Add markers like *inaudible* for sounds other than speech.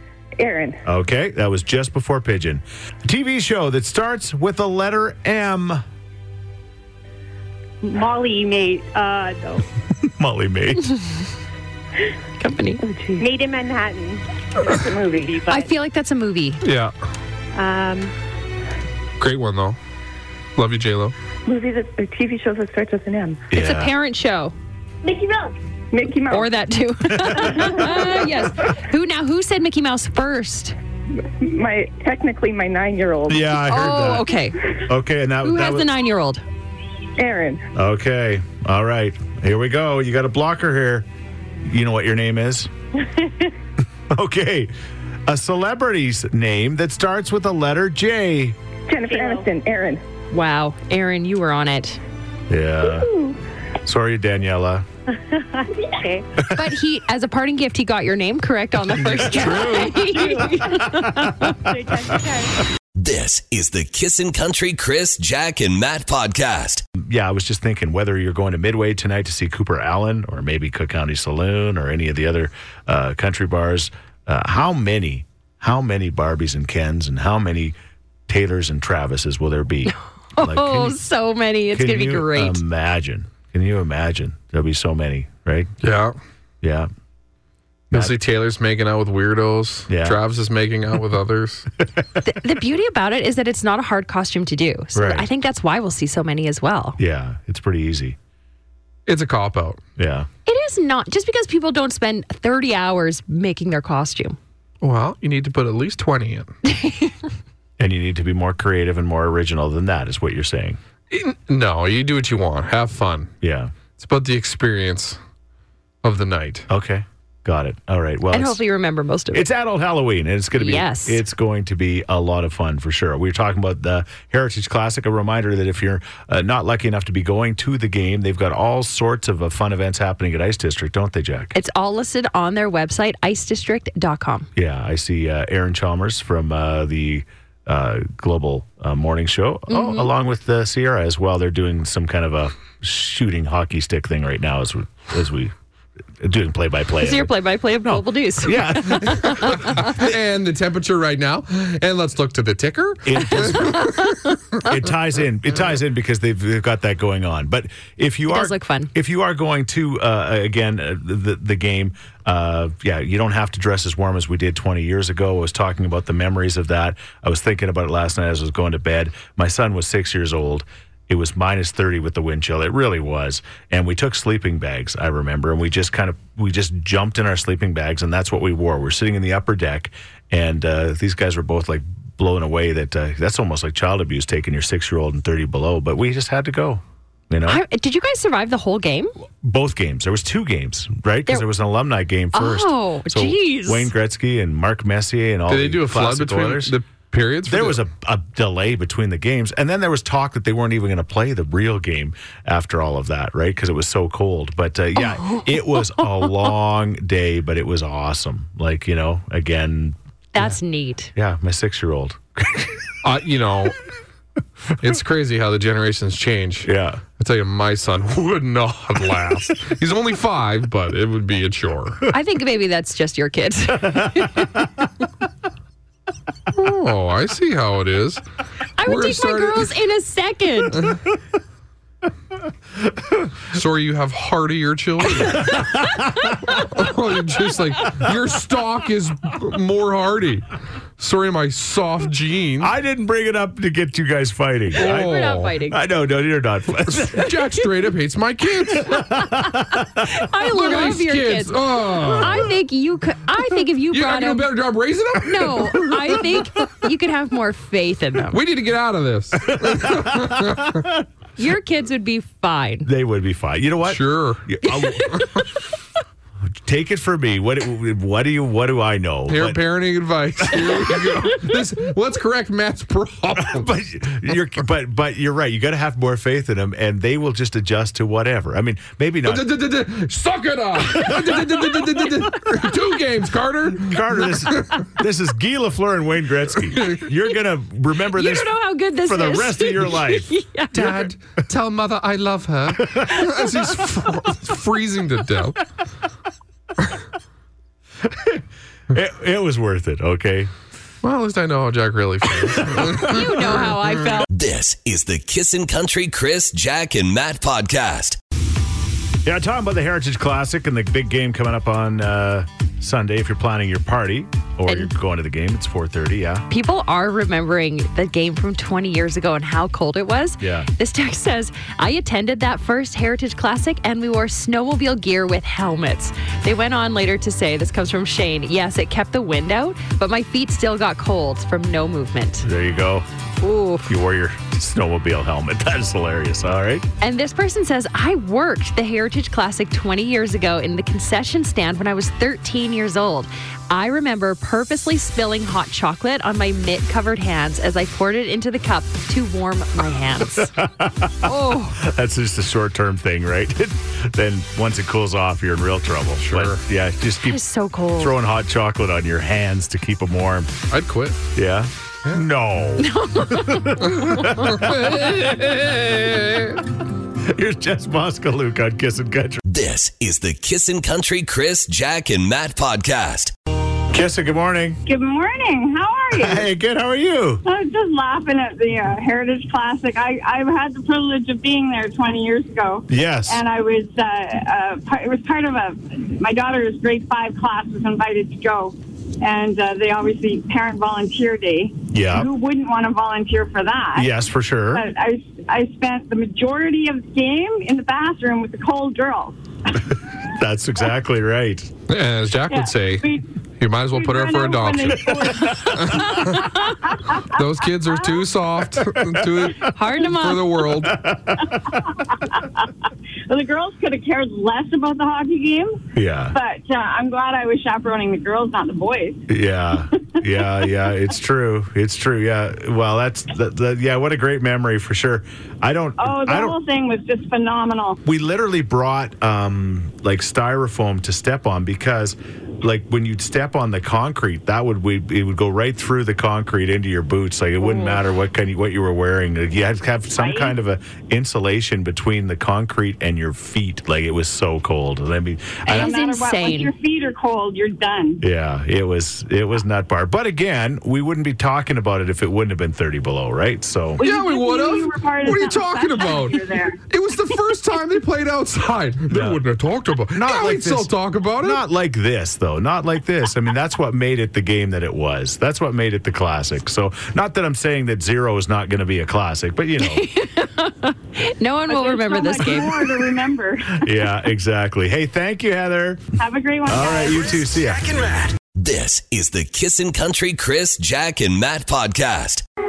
Aaron. Okay, that was just before pigeon. A TV show that starts with a letter M. Molly made uh no. Molly *laughs* Mae. Company. Made in Manhattan. That's a movie, but I feel like that's a movie. for. Yeah. um Great one, though. Love you, JLo. movie that or TV show that starts with an M. It's a parent show. Mickey Mouse. Mickey Mouse. Or *laughs* that too. *laughs* yes. Who now who said Mickey Mouse first? my technically my nine year old Yeah, I heard oh, that. okay. Okay, and that, Who that has was the nine year old? Aaron. Okay. All right. Here we go. You got a blocker here. You know what your name is? okay. A celebrity's name that starts with a letter J. Jennifer J-Lo. Aniston. Aaron. Wow. Aaron, you were *laughs* on it. Yeah. Sorry, Daniela. Okay. But he as a parting gift he got your name correct on the first try. *laughs* Good time, good time. This is the Kissin' Country Chris, Jack, and Matt podcast. Yeah, I was just thinking whether you're going to Midway tonight to see Cooper Allen or maybe Cook County Saloon or any of the other uh, country bars. Uh, how many? how many Barbies and Kens and how many Taylors and Travises will there be? Like, can Oh, you- so many. It's can going to be you um, great. Imagine. Can you imagine? There'll be so many, right? Yeah. Yeah. You'll see Taylor's making out with weirdos. Yeah. Travis is making out with others. the beauty about it is that it's not a hard costume to do. So Right. I think that's why we'll see so many as well. Yeah. It's pretty easy. It's a cop out. Yeah. It is not just because people don't spend 30 hours making their costume. Well, you need to put at least 20 in. And you need to be more creative and more original than that, is what you're saying. In- No, you do what you want. Have fun. Yeah. It's about the experience of the night. Okay. Got it. All right. Well, and it's- hopefully you remember most of it. It's adult Halloween, and it's going to be Yes. it's going to be a lot of fun for sure. We were talking about the Heritage Classic. A reminder that if you're uh, not lucky enough to be going to the game, they've got all sorts of uh, fun events happening at Ice District, don't they, Jack? It's all listed on their website, icedistrict.com. Yeah, I see uh, Aaron Chalmers from uh, the uh, Global uh, Morning Show, Mm-hmm. oh, along with uh, Sierra as well. They're doing some kind of a shooting hockey stick thing right now as we as we doing play by play. It's your play by play of global news. *laughs* Yeah. *laughs* and the temperature right now. And let's look to the ticker. It, *laughs* it ties in. It ties in because they've, they've got that going on. But if you are does look fun. if you are going to uh, again uh, the the game, uh, yeah, you don't have to dress as warm as we did 20 years ago. I was talking about the memories of that. I was thinking about it last night as I was going to bed. My son was six years old. It was minus 30 with the wind chill. It really was. And we took sleeping bags, I remember, and we just kind of we just jumped in our sleeping bags and that's what we wore. We're sitting in the upper deck and uh, these guys were both like blown away that uh, that's almost like child abuse taking your 6-year-old and 30 below, but we just had to go. You know, I- did you guys survive the whole game? both games. There was two games, right? Because There- there was an alumni game first. Oh, So jeez. Wayne Gretzky and Mark Messier and all. Did they the do a flood classic between Oilers. the periods? for There the- was a, a delay between the games, and then there was talk that they weren't even going to play the real game after all of that, right? Because it was so cold. But uh, Oh. yeah, it was *laughs* a long day, but it was awesome. Like you know, again, That's neat. yeah, my six-year-old. *laughs* uh, you know, *laughs* it's crazy how the generations change. Yeah. I tell you, my son *laughs* would not *laughs* last. He's only five, but it would be a chore. I think maybe that's just *laughs* your kids. Oh, I see how it is. I would We're take my starting- girls in *laughs* a second. Sorry, you have heartier children. Oh, You're just like your stock is more hardy. Sorry, my soft genes. I didn't bring it up to get you guys fighting. We're I, Oh. *laughs* not fighting. I know, no, you're not. Jack straight up hates my kids. *laughs* Look I at love these your kids. kids. Oh. I think you could. I think if you You're not brought doing them, a better job raising them? no, I think you could have more faith in them. We need to get out of *laughs* this. Your kids would be fine. they would be fine. You know what? Sure. Yeah, I'll- *laughs* Take it from me. What what do you what do I know? Hair But- *laughs* parenting advice. Here we go. This, let's correct Matt's problem. but you're but but you're right. You got to have more faith in them, and they will just adjust to whatever. I mean, maybe not. *laughs* Suck it *laughs* up. *laughs* Two games, Carter. *laughs* Carter, this, this is Guy Lafleur and Wayne Gretzky. You're gonna remember You this don't know how good this for the is. rest of *laughs* your life. *laughs* Dad, tell mother I love her. *laughs* As he's fr- freezing to death. It, it was worth it. Okay. Well, at least I know how Jack really feels. You know how I felt. This is the Kissin' Country Chris, Jack, and Matt podcast. Yeah, talking about the Heritage Classic and the big game coming up on uh, Sunday. If you're planning your party or And- you're going to the game, it's 4:30. Yeah. People are remembering the game from 20 years ago and how cold it was. Yeah. This text says, I attended that first Heritage Classic and we wore snowmobile gear with helmets. They went on later to say, this comes from Shane, yes, it kept the wind out, but my feet still got cold from no movement. There you go. Ooh. You wore your snowmobile helmet. *laughs* That is hilarious. All right. And this person says, I worked the Heritage Classic 20 years ago in the concession stand when I was 13 years old. I remember purposely spilling hot chocolate on my mitt covered hands as I poured it into the cup to warm my hands. *laughs* oh, That's just a short term thing, right? *laughs* then once it cools off, you're in real trouble. Sure. yeah, just it keep was so cold. throwing hot chocolate on your hands to keep them warm. I'd quit. *laughs* Yeah. No. *laughs* Here's Jess Moskaluk on Kiss and Country. This is the Kissin' Country Chris, Jack, and Matt podcast. Kissa, good morning. Good morning. How are you? Hey, good. How are you? I was just laughing at the uh, Heritage Classic. I, I've had the privilege of being there 20 years ago. Yes. And I was, uh, uh, part, it was part of a, my daughter's grade five class was invited to go. And uh, they obviously parent volunteer day. Yeah. Who wouldn't want to volunteer for that? Yes, for sure. But I, I spent the majority of the game in the bathroom with the cold girls. That's exactly right. As Jack Yeah, would say, we- you might as well put her up for When I- when adoption. they scored- Those kids are too soft *laughs* *laughs* too, Hard them for the up. world. Well, the girls could have cared less about the hockey game, Yeah. but uh, I'm glad I was chaperoning the girls, not the boys. Yeah. Yeah. Yeah. It's true. It's true. Yeah. Well, that's that, that, yeah. What a great memory for sure. I don't. Oh, the I don't. whole thing was just phenomenal. we literally brought um, like styrofoam to step on because like when you'd step on the concrete that would we it would go right through the concrete into your boots like it wouldn't matter what kind of, what you were wearing Like, you had to have some Right. kind of a insulation between the concrete and your feet like it was so cold I mean I It No was matter what, once insane. your feet are cold, you're done. yeah it was it was nut bar but again we wouldn't be talking about it if it wouldn't have been 30 below right so Yeah, we didn't would mean you were have. part of What are you something talking special about? when you were there. It was the first time they played outside. They No. wouldn't have talked about it. Not yeah, like we'd still this. talk about it. Not like this, though. Not like this. I mean, that's what made it the game that it was. That's what made it the classic. So, not that I'm saying that zero is not going to be a classic, but you *laughs* know, No one will There's remember so this much game. More to remember. yeah, exactly. Hey, thank you, Heather. Have a great one. All right, guys. you too. See ya. Jack and Matt. This is the Kissin' Country Chris, Jack, and Matt podcast.